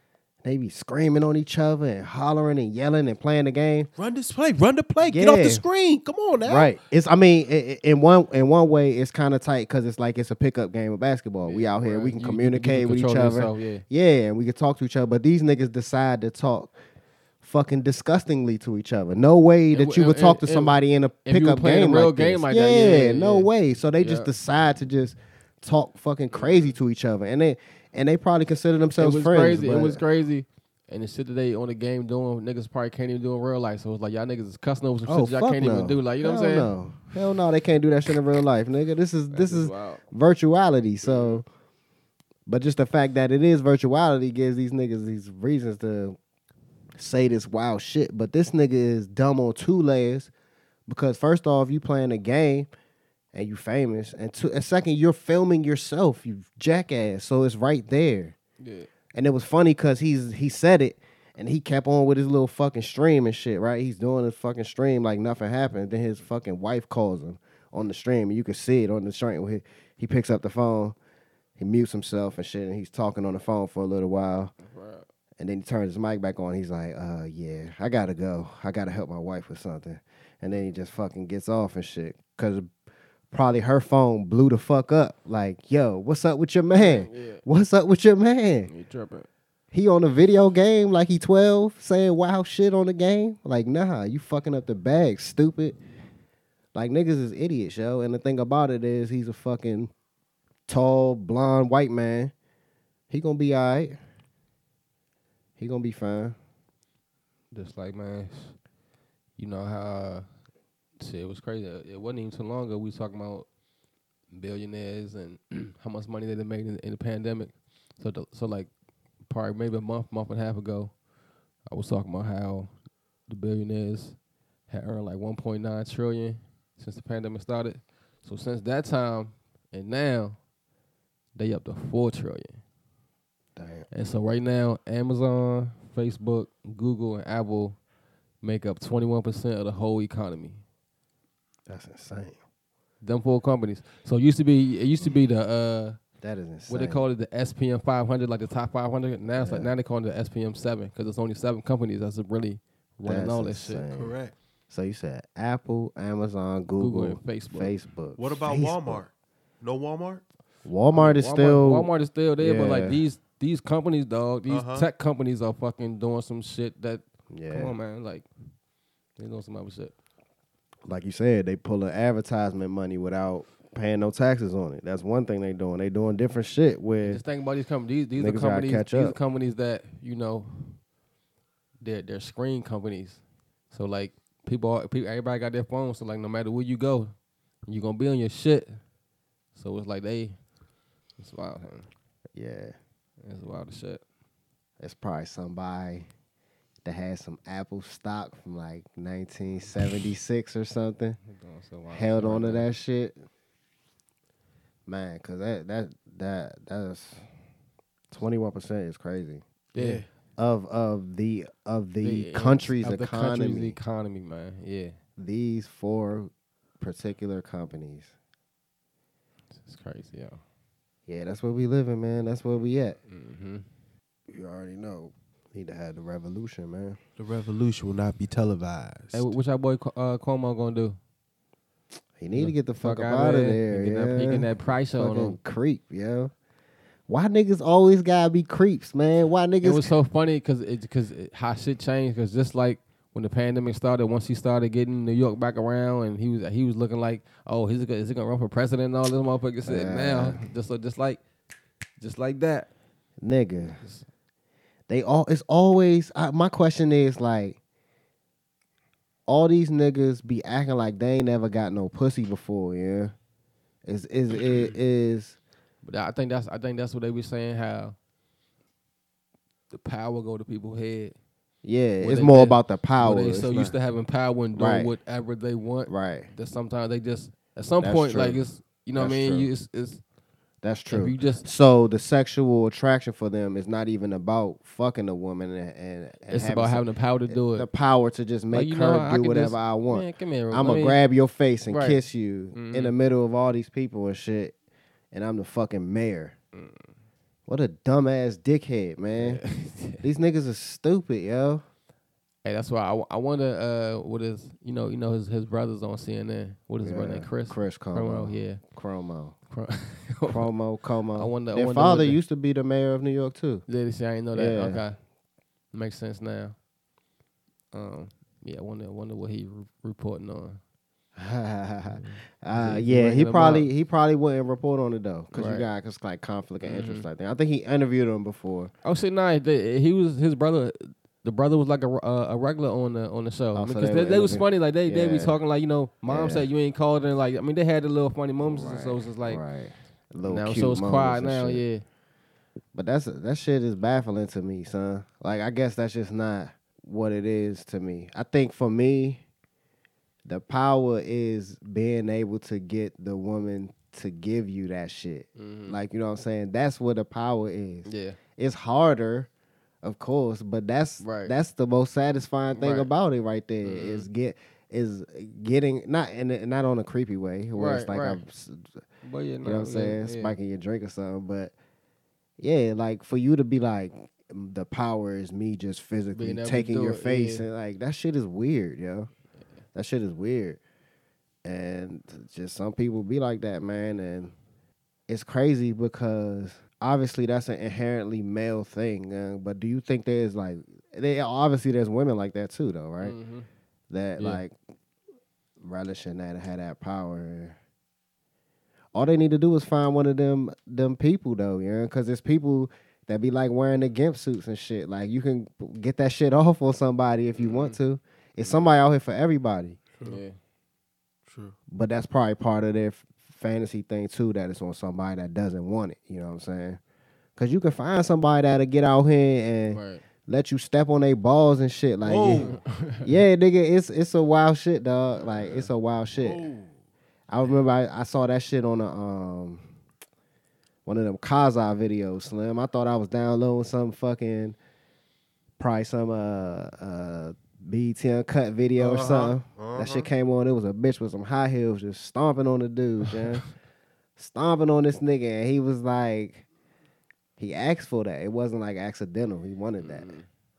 They be screaming on each other and hollering and yelling and playing the game. Run this play. Run the play. Get off Yeah. the screen. Come on now. Right. It's I mean, i- i- in one in one way, it's kind of tight because it's like it's a pickup game of basketball. we out here, right. we can You- you- you communicate can with each control other. yourself, yeah. yeah, and we can talk to each other. But these niggas decide to talk fucking disgustingly to each other. No way that w- you would and- talk and- to and somebody in a if you were pickup playing a game, real like game this. like yeah, that, yeah, yeah, no yeah. way. So they Yeah. just decide to just talk fucking crazy to each other, and they and they probably consider It themselves was friends. crazy. It but- was crazy. And the shit that they on the game doing, niggas probably can't even do in real life. So it's like y'all niggas is cussing over some Oh, shit y'all fuck can't no. even do. Like you know Hell what I'm saying? No. Hell no, they can't do that shit in real life, nigga. This is this shit's is wild. virtuality. So, but just the fact that it is virtuality gives these niggas these reasons to say this wild shit. But this nigga is dumb on two layers because first off, you playing a game and you famous, and two, and second, you're filming yourself, you jackass. So it's right there. Yeah. And it was funny because he's he said it and he kept on with his little fucking stream and shit, right? He's doing his fucking stream like nothing happened. Then his fucking wife calls him on the stream, and you can see it on the stream. He, he picks up the phone, he mutes himself and shit, and he's talking on the phone for a little while. Right. And then he turns his mic back on. He's like, uh, yeah, I gotta go. I gotta help my wife with something. And then he just fucking gets off and shit. Cause probably her phone blew the fuck up. Like, yo, what's up with your man? Yeah. What's up with your man? You tripping? He on a video game like he 12, saying wild shit on the game. Like, nah, you fucking up the bag, stupid. Like, niggas is idiots, yo. And the thing about it is, he's a fucking tall, blonde, white man. He gonna be all right. He gonna be fine. Just like man, you know how uh, shit it was crazy. Uh, It wasn't even too long ago we was talking about billionaires and how much money they done made in, in the pandemic. So the, so like probably maybe a month, month and a half ago, I was talking about how the billionaires had earned like 1.9 trillion since the pandemic started. So since that time and now, they up to four trillion. Damn. And so right now, Amazon, Facebook, Google, and Apple make up 21% of the whole economy. That's insane. Them four companies. So it used to be it used to be the uh That is insane. what they call it the SPM 500, like the top 500. Now it's like Yeah. now they calling it the SPM 7 because it's only seven companies that's really running That's all this shit. insane. Correct. So you said Apple, Amazon, Google Google, and Facebook. Facebook. What about Facebook. Walmart? No Walmart? Walmart is still Walmart is still there, but Yeah. like these these companies, dog, these Uh-huh. tech companies are fucking doing some shit that Yeah. come on, man, like they doing some other shit. like you said, they pulling advertisement money without paying no taxes on it. That's one thing they doing. They doing different shit where Just think about these companies. These, these Niggas are gotta companies. catch these are up. companies that you know. They're they're screen companies, so like people, are, people, everybody got their phones. So like, no matter where you go, you gonna be on your shit. So it's like they, it's wild, man. yeah, It's wild as shit. it's probably somebody that had some Apple stock from like 1976 or something. held on to that shit. Man, cause that that that that's twenty one percent is crazy. Yeah. of of the of the, The- country's of the economy. country's economy, man. Yeah, These four particular companies. it's crazy, yo. Yeah, that's where we living, man. That's where we at. Mm-hmm. You already know. Need to have the revolution, man. The revolution will not be televised. Hey, wh- what y'all boy Co- uh, Cuomo gonna do? He need to get the fuck, outta up out of there. He yeah. getting that, he getting that price on fucking him. creep, yo. Why niggas always gotta be creeps, man? Why It niggas? was so funny because because how shit changed. Because just like when the pandemic started, once he started getting New York back around, and he was he was looking like, oh, he's gonna, is he gonna run for president? and All this motherfucker said Yeah. now, just so just like, just like that. nigga. They all. It's always. I, my question is like, all these niggas be acting like they ain't never got no pussy before. Yeah, is is is, is But I think that's I think that's what they be saying how the power go to people's head. yeah. Well, it's they- more they- about the power. Well, they It's so not- used to having power and doing Right. whatever they want right. that sometimes they just at some That's point true. like it's you know what I That's mean true. you, it's, it's That's if you true. just So the sexual attraction for them is not even about fucking a woman and, and, and it's about sex- having the power to do it. the power to just make you know, her I do could whatever just- I want. Man, come here. I'm I gonna mean, grab your face and Right. Mm-hmm. kiss you in the middle of all these people and shit, and I'm the fucking mayor. Mm. What a dumbass dickhead, man. these niggas are stupid, yo. Hey, that's why I, w- I wonder uh, what is you know you know his his brothers on CNN. What is his brother Yeah, name? Chris. Chris Uh-huh. Cuomo. Cuomo, yeah. Chromo. Cro- Promo, Como. I wonder- I Their wonder what father the- used to be the mayor of New York too. Yeah, this year I ain't know that. Yeah. Okay, makes sense now. Um, yeah, I wonder wonder what he re- reporting on. uh, He- he yeah, waking he them probably he probably wouldn't report on it though, cause you Right. Mm-hmm. got cause like conflict of interest like that. I think he interviewed him before. Oh shit, nah, they, he was his brother. The brother was like a, re- uh, a regular on the on the show Oh, so because they they, were they was interview- funny. Like they they be Yeah. talking like you know, mom Yeah. said you ain't called and like I mean they had the little funny moments and so it's just like right. Little now cute so it's moments quiet and now. shit. Yeah, But that's that shit is baffling to me, son. Like I guess that's just not what it is to me. I think for me, the power is being able to get the woman to give you that shit. Mm-hmm. Like you know what I'm saying? That's what the power is. yeah. It's harder, of course, but that's Right. that's the most satisfying thing Right. Mm-hmm. about it right there. Is get is getting not in a- not on a creepy way where it's Right, like right. I'm s- But yeah, you nah, know what I'm yeah, saying? yeah. Spiking your drink or something. But yeah, like for you to be like, "Mm, the power is me just physically Being able to taking do your it, face yeah. and like that shit is weird, yo. That shit is weird. And just some people be like that, man. And it's crazy because obviously that's an inherently male thing. uh, but do you think there's like, they obviously there's women like that too, though, right? Mhm. that Yeah. like relishing that had that power. All they need to do is find one of them them people though, yeah, because there's people that be like wearing the gimp suits and shit. Like you can get that shit off on somebody if you want to. It's somebody out here for everybody, Yeah. True. but that's probably part of their f- fantasy thing too. That it's on somebody that doesn't want it. You know what I'm saying? Because you can find somebody that'll get out here and Right. let you step on their balls and shit. Like, Whoa. yeah, nigga, it's it's a wild shit, dog. Like, it's a wild shit. Whoa. I remember I, I saw that shit on a um one of them Kaza videos, Slim. I thought I was downloading some fucking probably some uh uh BET uncut video or Uh-huh, something. That uh-huh. shit came on. It was a bitch with some high heels just stomping on the dude, yeah, stomping on this nigga, and he was like, he asked for that. It wasn't like accidental. He wanted that. Mm-hmm.